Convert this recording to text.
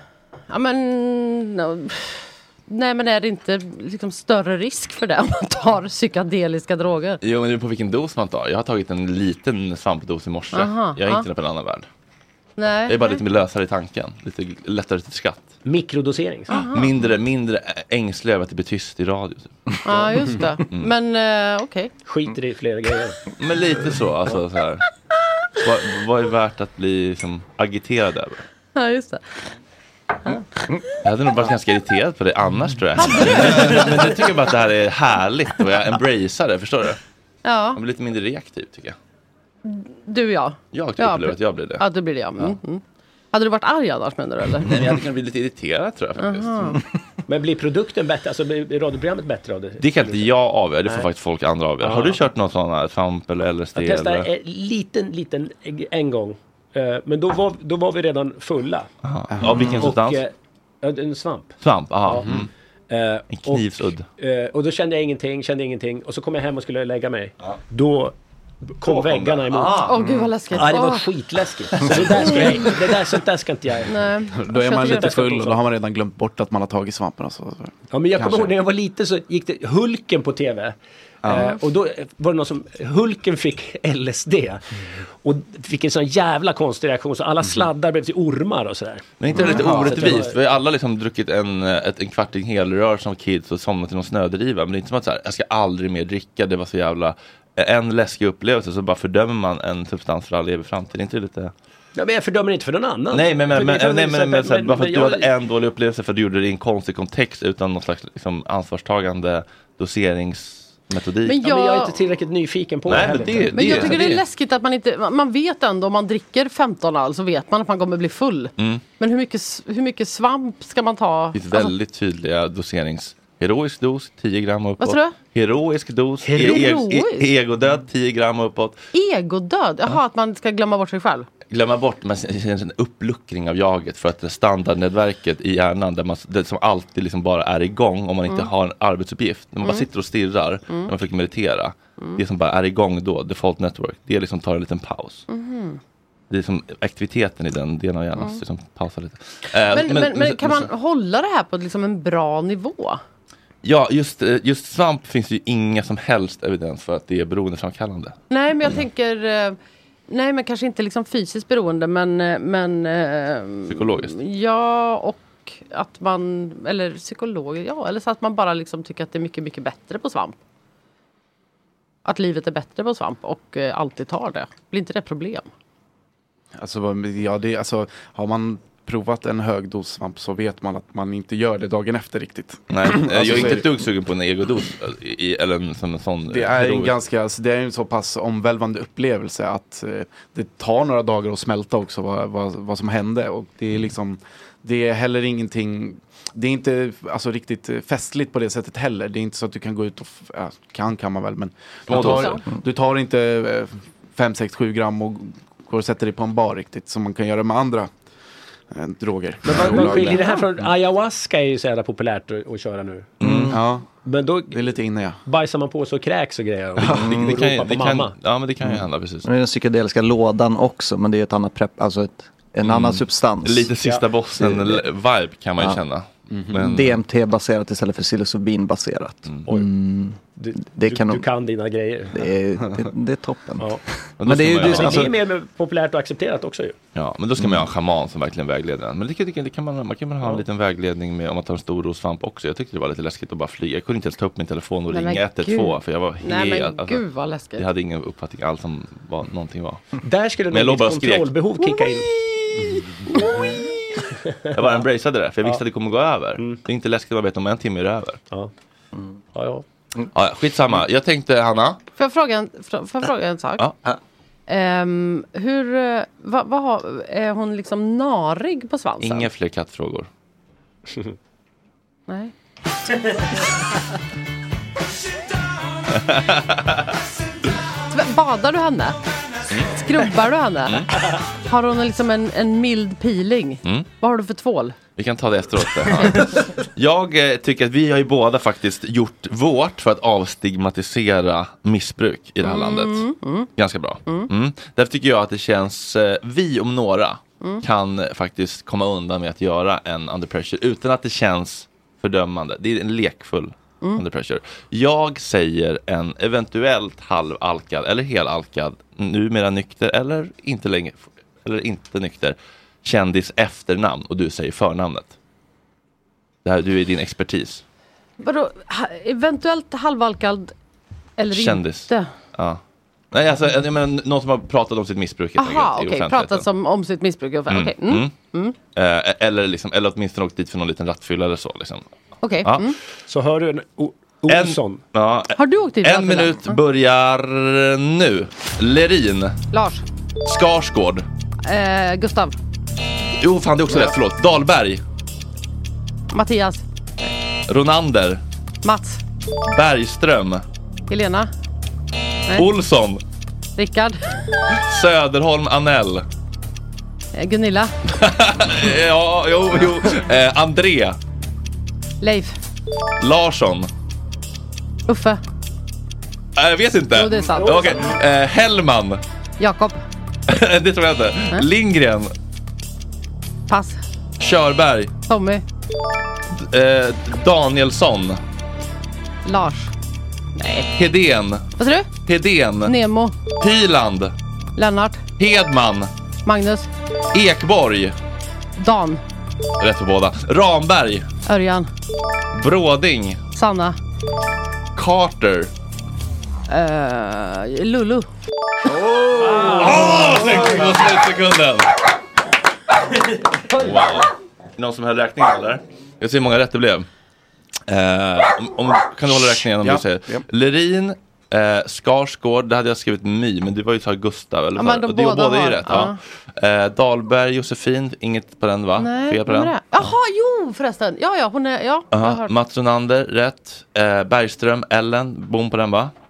Ja men... No. Nej men är det inte liksom större risk för det om man tar psykedeliska droger? Jo, men det är på vilken dos man tar. Jag har tagit en liten svampdos i morse. Aha, jag är ja. inte på en annan värld. Nej. Jag är bara lite mer lösare i tanken. Lite lättare till skratt. Mikrodosering. Aha. Mindre, mindre ä- ängslig över att det blir tyst i radio. Typ. Ja just det. Mm. Men eh, okej. Skiter i flera grejer. Men lite så. Alltså, så här. Vad, vad är värt att bli liksom, agiterad över? Ja just det. Jag hade nog varit ganska irriterad på det annars tror jag. Men jag tycker bara att det här är härligt och jag embracear det, förstår du? Ja, Jag blir lite mindre reaktiv tycker jag. du och jag. Jag typ Ja, upplever att jag blir det. Ja det blir det ja. Mm, mm. Hade du varit arg annars menar du eller? Nej, men jag hade kunnat bli lite irriterad tror jag faktiskt. Aha. Mm. Men blir produkten bättre, alltså blir radioprogrammet bättre av det? Det kan inte jag avgöra, det får Nej. faktiskt folk andra avgöra. Har Ja. du kört någon sån här svamp eller LSD? Jag testade eller? en liten, liten en gång. Eh, Men då var, då var vi redan fulla. Aha. Av vilken Och, substans? eh, En en svamp. Svamp, aha. Ja. Mm. Eh, En knivsudd. Eh, och då kände jag ingenting, kände ingenting. Och så kom jag hem och skulle lägga mig. Då kom kom väggarna det. emot. Ah. Åh, gud, vad läskigt. Ja, det var Ah. skitläskigt. Så det där ska jag, det där, sånt där ska inte jag... Nej. Då är man Jag lite tycker- full och då har man redan glömt bort att man har tagit svampen. alltså. och så. Ja, men jag kommer Kanske. ihåg när jag var liten så gick det Hulken på TV. Ja. Eh, och då var det någon som, Hulken fick LSD. Mm. Och fick en sån jävla konstig reaktion så alla sladdar blev till ormar och sådär. Mhm. Men inte det lite Ja, så att det var- orättvist? Vi har alla liksom druckit en, eh, ett, en kvarting helrör som kids och somnat i någon snödriva. Men det är inte som att så här, jag ska aldrig mer dricka, det var så jävla eh, en läskig upplevelse så bara fördömer man en substans för all evig framtid. Är inte det lite... Ja, men jag fördömer inte för någon annan. Nej men, För men, men, det kan nej, men, väl men, sätta- så här, bara för att men du jag- hade en dålig upplevelse för att du gjorde det i en konstig kontext utan någon slags liksom, ansvarstagande doseringsmetodik. Men Ja, men jag är jag- inte tillräckligt nyfiken på Nej, det men heller. det- Men jag tycker det är läskigt att man inte, man- man vet ändå om man dricker 15 öl så vet man att man kommer bli full. Mm. Men hur mycket, s- hur mycket svamp ska man ta? Alltså, Det finns Alltså- väldigt tydliga doserings... Heroisk dos, 10 gram uppåt. Vad sa du? Heroisk dos, e- Heroisk? e- e- egodöd, 10 gram uppåt. Egodöd? Jaha, att man ska glömma bort sig själv? glömma bort men det känns en uppluckring av jaget för att det standardnätverket i hjärnan där man, det som alltid liksom bara är igång om man inte Mm. har en arbetsuppgift. När man bara Mm. sitter och stirrar, Mm. när man försöker meditera. Mm. Det som bara är igång då, default network, det liksom tar en liten paus. Mhm. Det är som aktiviteten i den delen av hjärnan som liksom pausar lite. Eh, Mm. Men, men, men, kan man så- hålla det här på liksom en bra nivå? Ja, just, eh, just svamp finns det ju inga som helst evidens för att det är beroendeframkallande. Nej, men jag tänker... eh, Nej, men kanske inte liksom fysiskt beroende, men... eh, men eh, Psykologiskt. Ja, och att man... Eller psykologiskt, ja. Eller så att man bara liksom tycker att det är mycket, mycket bättre på svamp. Att livet är bättre på svamp och eh, alltid tar det. Blir inte det problem? Alltså, vad- ja, det, alltså, har man provat en hög dos svamp så vet man att man inte gör det dagen efter riktigt. Nej, eh, Alltså, jag så är inte det. ett dugg sugen på en egodos. eh, i- Eller en sån... en sån Det är en prov. ganska, alltså, det är en så pass omvälvande upplevelse att eh, det tar några dagar att smälta också vad, vad, vad som hände och det är Mm. liksom, det är heller ingenting, det är inte alltså, riktigt eh, festligt på det sättet heller. Det är inte så att du kan gå ut och, f- ja, kan kan man väl, men du Ja, då tar, så. du tar inte eh, 5, 6, 7 gram och går och sätter dig på en bar riktigt som man kan göra med andra eh, droger. Men vad, vad Olagliga. skiljer det här från ayahuasca är ju så jävla populärt att, att köra nu. Mm. Mm. Ja, Men då det är lite inne ja. bajsar man på sig och kräks och grejer och, det- det och kan ju- ropar Mm, på det kan- mamma. Mm. Ja, men det kan ju hända, precis. Men Det är den psykedeliska lådan också, men det är ett annat prep, alltså ett, en annan substans. Mm. Lite sista bossen-vibe kan man ju Ja. känna. Mhm. Mm. Men- DMT-baserat istället för psilocybin-baserat. Mm. Du, Det kan du, nog- du kan dina grejer. Det, är- det, det är toppen. Ja. Men då Men det är ska ju man det göra. som... Alltså- Det är mer Mm. populärt och accepterat också ju. Ja, men då ska man ju ha en schaman som verkligen vägleder en. Men det, kan- det, kan- det kan man, man kan man ha en liten vägledning med om man tar en stor ros svamp också. Jag tyckte det var lite läskigt att bara flyga. Jag kunde inte ens ta upp min telefon och Nej, men ringa 112 gud. för jag var helt... alltså, Nej, men gud, vad läskigt. Jag hade ingen uppfattning alls om vad någonting var. Där skulle Men jag låg nog bara ditt och skrek. kontrollbehov kicka in. Jag bara embraceade det, för jag Ja. Mm. visste att det kommer gå över. Det är inte läskigt att veta om en timme är det över. Mm. Ja, ja. ja. ja skitsamma. Jag tänkte, Hanna. Får jag fråga en, fr- får jag fråga en sak? Ja. Ehm, hur, eh, vad, vad har, är hon liksom narig på svansen? Inga fler kattfrågor. Nej. Tv- Badar du henne? Skrubbar du henne? Mm. Har hon liksom en, en mild peeling? Mm. Vad har du för tvål? Vi kan ta det efteråt. Ja. Jag eh, tycker att vi har ju båda faktiskt gjort vårt för att avstigmatisera missbruk i det här Mm, landet. mm. Ganska bra. Mm. Mm. Därför tycker jag att det känns, eh, vi om några Mm. kan eh, faktiskt komma undan med att göra en under pressure utan att det känns fördömande. Det är en lekfull Mm. under pressure. Jag säger en eventuellt halvalkad eller helalkad, numera nykter eller inte längre, eller inte nykter, kändis efternamn och du säger förnamnet. Det här, du är din expertis. Vadå, ha, eventuellt halvalkad eller Kändis. inte? Ja. Nej, alltså, jag menar, någon som har pratat om sitt missbruk helt Aha, enkelt i okej. offentligheten. Pratat som om sitt missbruk. Mm. Okej. Mm. Mm. Mm. Eh, eller, liksom, eller åtminstone åkt dit för någon liten rattfylla eller så. Liksom. Okej. Ja. Mm. Så hör du en Olsson. ja, Har du åkt dit för En rattfylla? minut börjar nu. Lerin. Lars. Skarsgård. Eh, Gustav. Jo, fan det är också rätt. Förlåt. Dahlberg. Mattias. Ronander. Mats. Bergström. Helena. Nej. Olsson. Rickard. Söderholm Anell. Eh, Gunilla. ja, jo, jo. Eh, André. Leif. Larsson. Uffe. Eh, Jag vet inte. Jo, det är sant. Okej. Eh, Hellman. Jakob. det tror jag inte. Nej. Lindgren. Pass. Körberg. Tommy. Eh, Danielsson. Lars. Hedén. Vad sa du? Hedén. Nemo. Piland. Lennart. Hedman. Magnus. Ekborg. Dan. Rätt på båda. Ramberg. Örjan. Bråding. Sanna. Carter. Eh, Lulu. Ah, Åh, snyggt! Ah, Det var slutsekunden! Wow. Någon som höll räkningen eller? Jag ser hur många rätt det blev. Eh, om, om, kan du hålla räkningen om Ja, du säger? ja. Lerin, eh, Skarsgård, där hade jag skrivit My, men du var ju så här Gustav. Eller Ja, så men här. de Och det- och båda båda är ju har- rätt. Ja. Eh, Dahlberg, Josefin, inget på den va? Nej, Fel på vem är den? det? Jaha, jo förresten. Ja, ja, hon är... Ja, jag har Aha, hört. Mats Ronander, rätt. Eh, Bergström, Ellen, bom på den va?